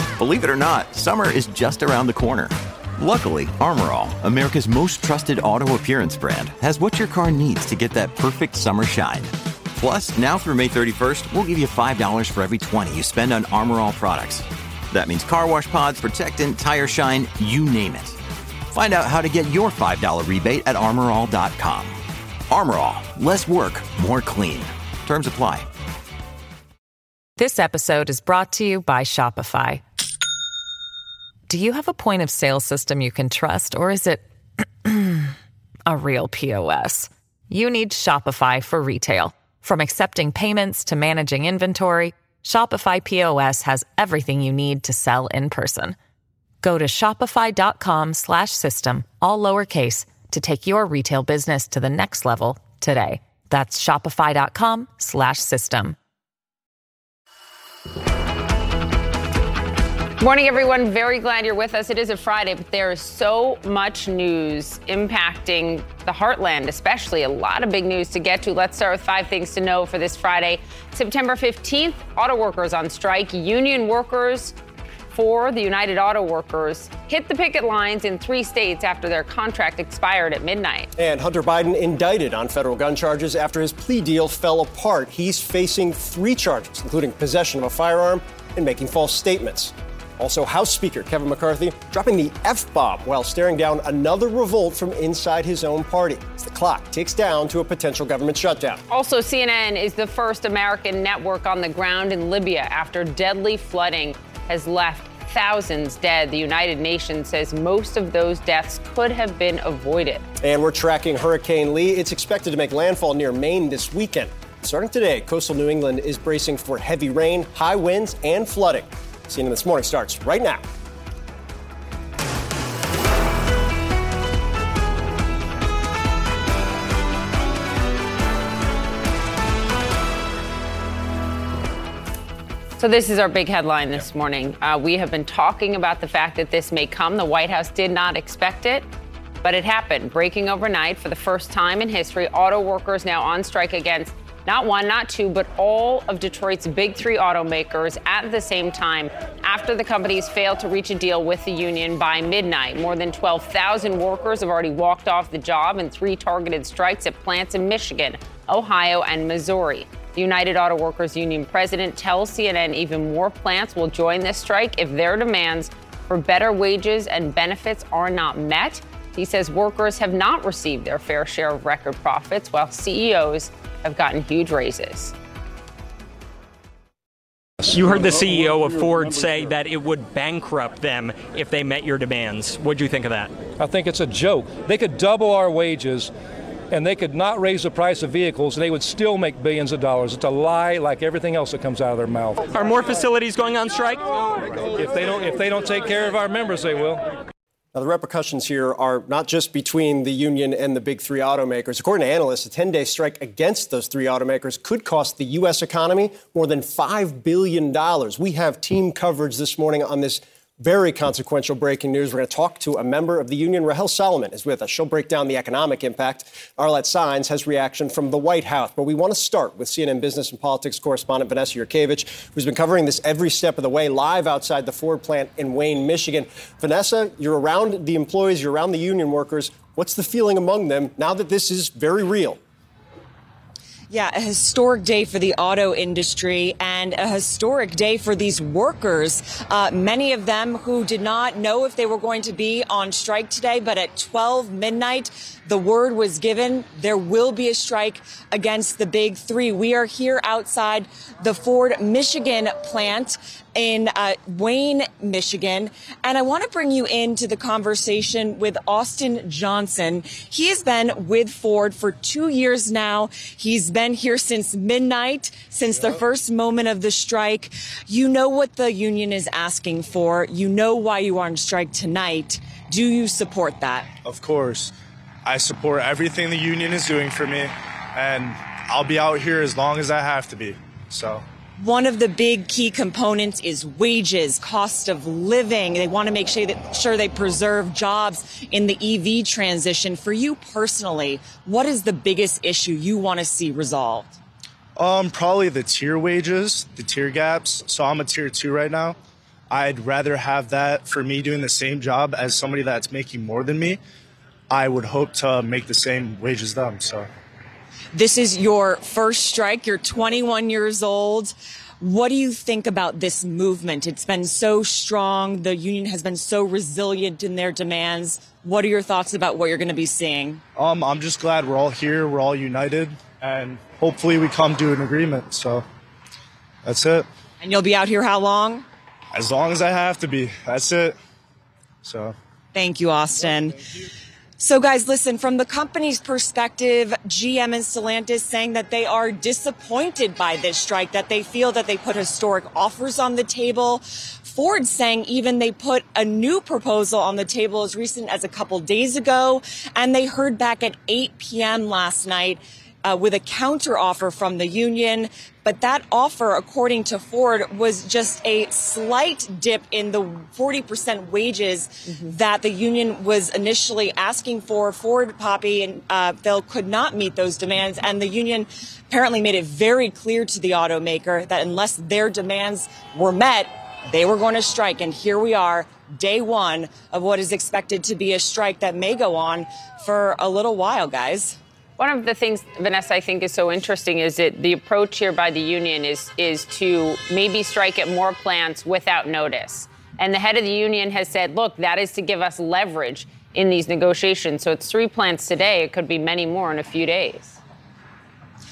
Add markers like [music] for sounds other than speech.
Believe it or not, summer is just around the corner. Luckily, Armor All, America's most trusted auto appearance brand, has what your car needs to get that perfect summer shine. Plus, now through May 31st, we'll give you $5 for every 20 you spend on Armor All products. That means car wash pods, protectant, tire shine, you name it. Find out how to get your $5 rebate at armorall.com. Armor All, less work, more clean. Terms apply. This episode is brought to you by Shopify. Do you have a point of sale system you can trust, or is it [clears throat] a real POS? You need Shopify for retail. From accepting payments to managing inventory, Shopify POS has everything you need to sell in person. Go to shopify.com slash system, all lowercase, to take your retail business to the next level today. That's shopify.com slash system. Morning, everyone. Very glad you're with us. It is a Friday, but there is so much news impacting the heartland, especially a lot of big news to get to. Let's start with five things to know for this Friday, September 15th. Auto workers on strike. Union workers for the United Auto Workers hit the picket lines in three states after their contract expired at midnight. And Hunter Biden indicted on federal gun charges after his plea deal fell apart. He's facing three charges, including possession of a firearm and making false statements. Also, House Speaker Kevin McCarthy dropping the F bomb while staring down another revolt from inside his own party as the clock ticks down to a potential government shutdown. Also, CNN is the first American network on the ground in Libya after deadly flooding has left thousands dead. The United Nations says most of those deaths could have been avoided. And we're tracking Hurricane Lee. It's expected to make landfall near Maine this weekend. Starting today, coastal New England is bracing for heavy rain, high winds, and flooding. CNN This Morning starts right now. So, this is our big headline this morning. Uh, we have been talking about the fact that this may come. The White House did not expect it, but it happened. Breaking overnight for the first time in history, auto workers now on strike against not one, not two, but all of Detroit's big three automakers at the same time after the companies failed to reach a deal with the union by midnight. More than 12,000 workers have already walked off the job in three targeted strikes at plants in Michigan, Ohio, and Missouri. The United Auto Workers Union president tells CNN even more plants will join this strike if their demands for better wages and benefits are not met. He says workers have not received their fair share of record profits, while CEOs have gotten huge raises. You heard the CEO of Ford say that it would bankrupt them if they met your demands. What do you think of that? I think it's a joke. They could double our wages and they could not raise the price of vehicles, they would still make billions of dollars. It's a lie like everything else that comes out of their mouth. Are more facilities going on strike? If they don't if they don't take care of our members, they will. Now, the repercussions here are not just between the union and the big three automakers. According to analysts, a 10 day strike against those three automakers could cost the U.S. economy more than $5 billion. We have team coverage this morning on this very consequential breaking news. We're going to talk to a member of the union. Rahel Solomon is with us. She'll break down the economic impact. Arlette Saenz has reaction from the White House. But we want to start with CNN business and politics correspondent Vanessa Yurkevich, who's been covering this every step of the way live outside the Ford plant in Wayne, Michigan. Vanessa, you're around the employees, you're around the union workers. What's the feeling among them now that this is very real? Yeah, a historic day for the auto industry and a historic day for these workers. Uh, many of them who did not know if they were going to be on strike today, but at 12 midnight, the word was given there will be a strike against the big three. We are here outside the Ford Michigan plant in uh, Wayne, Michigan. And I want to bring you into the conversation with Austin Johnson. He has been with Ford for two years now. He's been here since midnight, since the first moment of the strike. You know what the union is asking for. You know why you are on strike tonight. Do you support that? Of course. I support everything the union is doing for me, and I'll be out here as long as I have to be. So. One of the big key components is wages, cost of living. They want to make sure, that, sure they preserve jobs in the EV transition. For you personally, what is the biggest issue you want to see resolved? Um, probably the tier wages, the tier gaps. So I'm a tier two right now. I'd rather have that for me doing the same job as somebody that's making more than me. I would hope to make the same wage as them. So this is your first strike. You're 21 years old. What do you think about this movement? It's been so strong. The union has been so resilient in their demands. What are your thoughts about what you're going to be seeing? Um, I'm just glad we're all here. We're all united, and hopefully we come to an agreement. So that's it. And you'll be out here how long? As long as I have to be. That's it. So. Thank you, Austin. Thank you. So, guys, listen, from the company's perspective, GM and Stellantis saying that they are disappointed by this strike, that they feel that they put historic offers on the table. Ford saying even they put a new proposal on the table as recent as a couple days ago, and they heard back at 8 p.m. last night uh, with a counter offer from the union. But that offer, according to Ford, was just a slight dip in the 40% wages mm-hmm. that the union was initially asking for. Ford, Poppy, and uh, Phil could not meet those demands. And the union apparently made it very clear to the automaker that unless their demands were met, they were going to strike. And here we are, day one of what is expected to be a strike that may go on for a little while, guys. One of the things, Vanessa, I think is so interesting is that the approach here by the union is is to maybe strike at more plants without notice. And the head of the union has said, look, that is to give us leverage in these negotiations. So it's three plants today. It could be many more in a few days.